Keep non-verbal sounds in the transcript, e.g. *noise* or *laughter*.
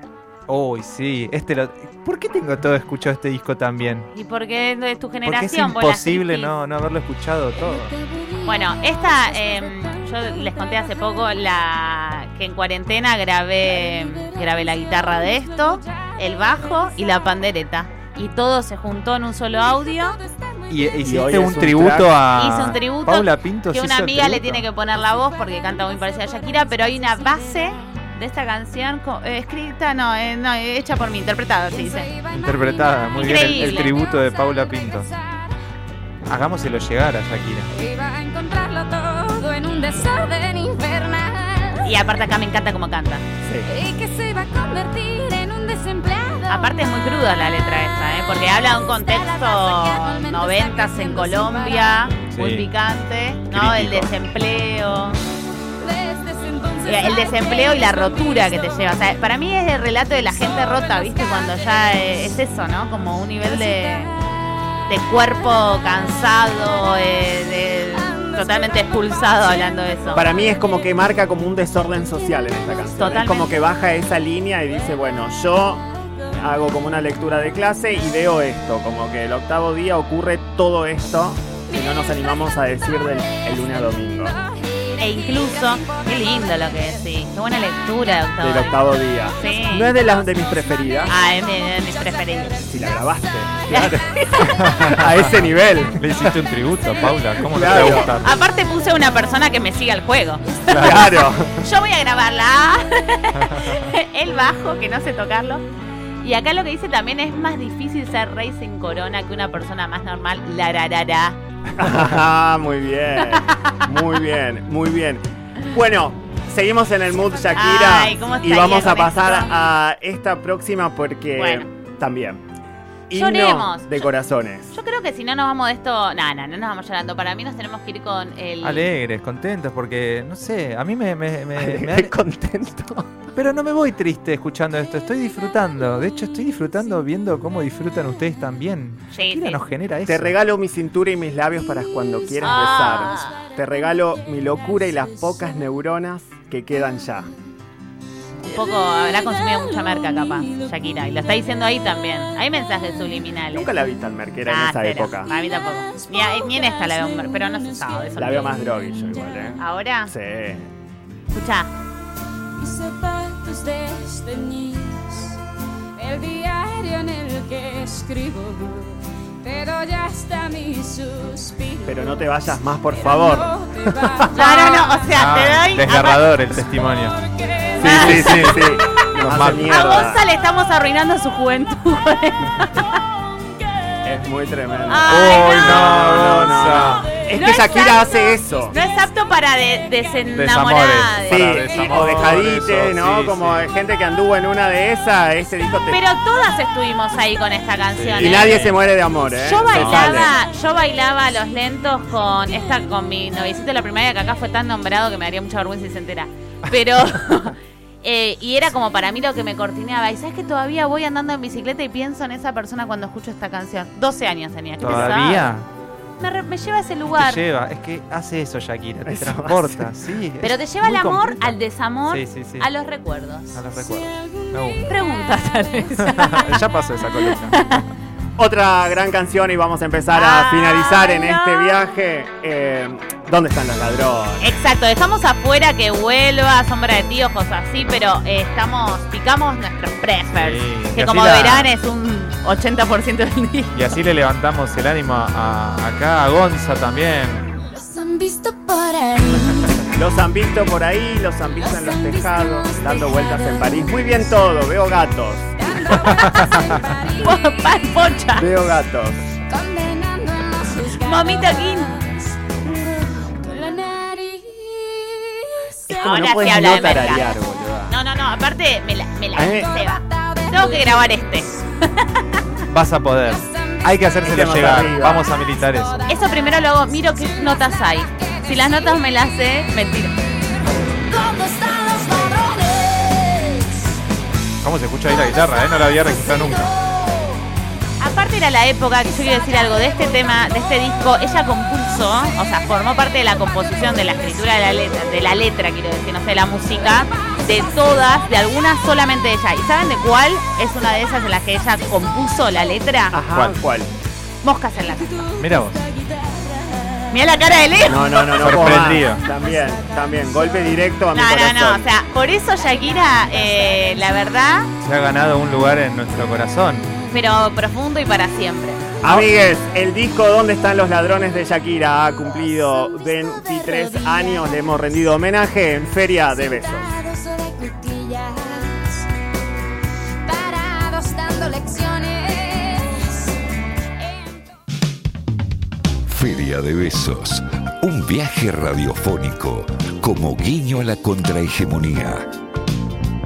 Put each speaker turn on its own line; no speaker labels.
Uy, sí. Este lo... ¿Por qué tengo todo escuchado este disco también?
¿Y por qué es de tu
Porque es
generación? vos, la
imposible
Cristina?
no, no haberlo escuchado todo.
Bueno, esta, eh, yo les conté hace poco la que en cuarentena grabé, em, grabé la guitarra de esto, el bajo y la pandereta. Y todo se juntó en un solo audio.
Y hiciste
hoy es
un,
un
tributo
track.
a.
Hice un tributo
Paula Pinto
que
se
una
hizo
amiga le
tributo.
tiene que poner la voz porque canta muy parecida a Shakira, pero hay una base de esta canción co- eh, escrita, no, eh, no, eh, hecha por mí, interpretada, se dice.
Interpretada, muy bien. El- El,
Increíble.
tributo de Paula Pinto. Hagámoselo llegar a Shakira.
Iba a encontrarlo todo en un desorden infernal.
Y aparte acá me encanta cómo canta.
Sí.
Y que se iba a convertir en un desempleado.
Aparte es muy cruda la letra esta, ¿eh? porque habla de un contexto noventas en Colombia, muy
Sí.
picante, ¿no? El
Crítico.
desempleo,
Desde ese entonces
eh, el desempleo y la rotura que te lleva. O
a
sea, para mí es el relato de la gente rota, ¿viste? Cuando ya eh, es eso, ¿no? Como un nivel de, de cuerpo cansado, eh, de- totalmente expulsado hablando de eso.
Para mí es como que marca como un desorden social en esta canción. Es
Totalmente.
como que baja esa línea y dice, bueno, yo hago como una lectura de clase y veo esto, como que el octavo día ocurre todo esto y no nos animamos a decir del el lunes a domingo,
E incluso, qué lindo lo que decís, qué buena lectura, doctor.
del octavo día.
Sí.
No es de las de mis preferidas,
Ah, es mi, es mi preferido.
si la grabaste, *laughs* claro. a ese nivel.
Le hiciste un tributo a Paula. ¿Cómo no te
Claro.
va a gustar?
Aparte puse una persona que me siga el juego.
Claro.
Yo voy a grabarla. *laughs* el bajo, que no sé tocarlo. Y acá lo que dice también es más difícil ser rey sin corona que una persona más normal. La ra, ra, ra.
Ah, muy bien, muy bien, muy bien. Bueno, seguimos en el mood Shakira
Ay, ¿cómo
y
estaría
vamos a
con
pasar
esto?
a esta próxima porque
Bueno.
también. Himno
Lloremos.
de corazones.
Yo creo que si no nos vamos de esto. No, no, no nos vamos llorando. Para mí nos tenemos que ir con el.
Alegres, contentos, porque no sé, a mí me, me, me- me
Estoy
dan-
*laughs* contento.
Pero no me voy triste escuchando esto, estoy disfrutando. De hecho, estoy disfrutando viendo cómo disfrutan ustedes también.
Sí,
Shakira
sí.
nos genera eso.
Te regalo mi cintura y mis labios para cuando quieras
Ah.
besar. Te regalo mi locura y las pocas neuronas que quedan ya.
Un poco habrá consumido mucha marca, capaz. Shakira. Y lo está diciendo ahí también. Hay mensajes subliminales.
Nunca la vi tan merquera
Ah,
en esa
cero.
época.
A mí tampoco. Ni, a- ni en esta la veo. Pero no se sabe. eso
La
no.
veo más drogui yo igual, ¿eh?
Ahora,
Sí.
escucha.
Mis zapatos desteñidos. este El viaje escribo, pero ya está mi suspiro.
Pero no te vayas más, por favor.
No,
*laughs*
te vayas.
No, no, no, o sea,
Ah,
te doy.
desgarrador el testimonio.
*laughs* Porque
Sí, sí, sí, sí. Nos hace
mata.
A
mierda.
Gonza le estamos arruinando su juventud. *laughs*
Es muy tremendo.
Ay,
Uy, no,
No, no,
Gonza.
no. Es
No
que
es
Shakira
apto.
hace eso.
No es apto para de
Desamores.
desenamorades.
Sí,
Para
y- o
desamores,
dejadite,
eso,
¿no?
sí,
Como
sí.
gente que anduvo en una de esas, ese disco te...
Pero todas estuvimos ahí con esta canción.
Y
¿eh?
nadie se muere de amor, ¿eh?
Yo
Se sale.
bailaba, yo bailaba a los lentos con esta, con mi novicito de la primaria, que acá fue tan nombrado que me daría mucha vergüenza si se entera. Pero, *laughs* eh, y era como para mí lo que me cortineaba. Y sabes que todavía voy andando en bicicleta y pienso en esa persona cuando escucho esta canción. 12 años tenía, qué pesada.
Todavía
Me, re- me lleva a ese
te
lugar.
lleva. Es que hace eso, Shakira. Te
Eso
transporta. Sí, es
Pero te lleva al
muy
amor,
complejo.
al desamor,
Sí, sí, sí.
a los recuerdos.
A los recuerdos. Me gusta.
Preguntas, tal vez. *laughs*
ya pasó esa colección.
Otra gran canción y vamos a empezar a
Ah,
finalizar en
no.
este viaje. Eh, ¿Dónde están los ladrones?
Exacto, dejamos afuera que vuelva Sombra de ti, ojos así, pero eh, estamos, picamos nuestros prefers,
Sí, y
que
así
como
la-
verán es un 80% del día.
Y así le levantamos el ánimo a, acá, a Gonza también.
Los han visto por ahí.
Los han visto por ahí, los han visto en los tejados, dando vueltas en París. Muy bien todo, veo gatos,
dando vueltas en París,
Po- *laughs* Pan pocha.
veo gatos.
condenándonos sus
Mamita
garras Con la nariz.
Es como
Ahora
no
sí
puedes
habla
no
de merca.
tararear, boluda.
No, no, no, aparte me la, me la
Eh.
A mí-
se va. Tengo que grabar este.
Vas a poder. Hay que hacérselo
Estemos
llegar.
arriba.
Vamos a militar eso.
Eso primero lo hago, miro qué notas hay. Si las notas me las sé, me tiro.
¿Dónde están los ladrones?
¿Cómo se escucha ahí la guitarra? Eh? No la había registrado nunca.
Aparte era la época que yo quiero decir algo de este tema, de este disco, ella compuso, o sea, formó parte de la composición, de la escritura de la letra, de la letra quiero decir, no sé, de la música, de todas, de algunas solamente ella. ¿Y saben de cuál es una de esas en las que ella compuso la letra?
Ajá,
¿Cuál?
¿cuál?
Moscas en la casa.
Mira vos.
Mirá la cara de Leo.
No, no, no, no. puedo más.
Sorprendido.
También, también. Golpe directo a mi
No, no,
corazón.
no, o sea, por eso Shakira, eh, la verdad,
Se ha ganado un lugar en nuestro corazón.
pero profundo y para siempre.
Ah. Amigues, el disco ¿Dónde están los ladrones de Shakira? Ha cumplido 23 años, le hemos rendido homenaje en Feria
Ah,
de Besos.
Sentados sobre cuclillas, parados dando lecciones. En-
Feria de Besos. Un viaje radiofónico como guiño a la contrahegemonía.